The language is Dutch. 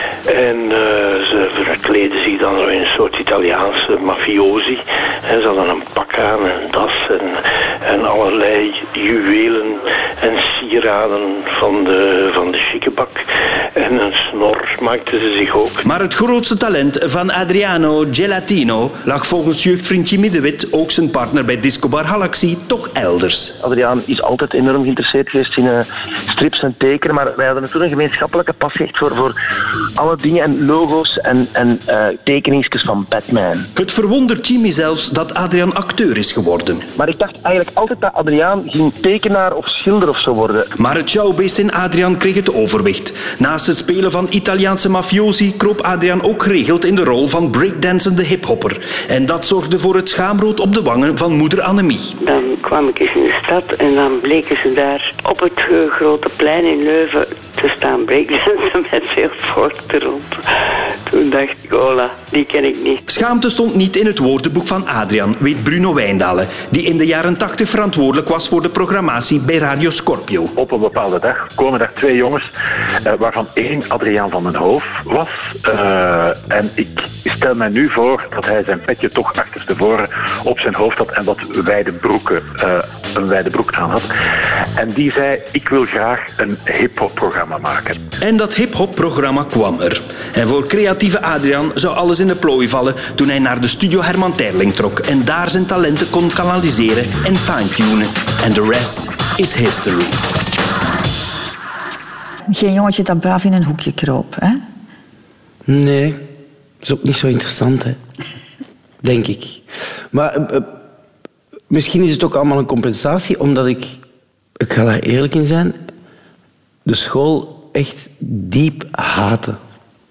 En uh, ze verkleden zich dan in een soort Italiaanse mafiosi. En ze hadden een pak aan, een das en, en allerlei juwelen en sieraden van de, van de chiquebak. En een snor maakten ze zich ook. Maar het grootste talent van Adriano Gelatino lag volgens jeugdvriend Jimmy de Wit, ook zijn partner bij Discobar Galaxy, toch elders. Adriaan is altijd enorm geïnteresseerd geweest in uh, strips en tekenen, maar wij hadden toen een gemeenschappelijke passie echt voor, voor alle dingen en logo's en, en uh, tekeningsjes van Batman. Het verwondert Jimmy zelfs dat Adriaan acteur is geworden. Maar ik dacht eigenlijk altijd dat Adriaan ging tekenaar of schilder of zo worden. Maar het showbeest in Adriaan kreeg het overwicht. Naast het spelen van Italiaanse mafiosi kroop Adriaan ook geregeld in de rol van breakdansende hiphopper. En dat zorgde voor het schaamrood op de wangen van moeder Annemie. Dan kwam ik eens in de stad en dan bleken ze daar op het uh, grote plein in Leuven te staan breakdansen met veel volk er rond. Toen dacht ik, hola, die ken ik niet. Schaamte stond niet in het woordenboek van Adriaan, weet Bruno Wijndalen, die in de jaren 80 verantwoordelijk was voor de programmatie bij Radio Scorpio. Op een bepaalde dag komen daar twee jongens, uh, waarvan één Adriaan van den Hoof was. Uh, en ik stel mij nu voor dat hij zijn petje toch achterstevoren op zijn hoofd had en wat wijde broeken, uh, een wijde broek aan had. En die zei, ik wil graag een hip-hop programma maken. En dat hip-hop programma kwam er. En voor creatieve Adriaan zou alles in de plooi vallen toen hij naar de studio Herman Terling trok en daar zijn talenten kon kanaliseren en fine-tunen. En de rest is history. Geen jongetje dat braaf in een hoekje kroop, hè? Nee, dat is ook niet zo interessant, hè? Denk ik. Maar uh, uh, misschien is het ook allemaal een compensatie, omdat ik, ik ga daar eerlijk in zijn, de school echt diep haatte.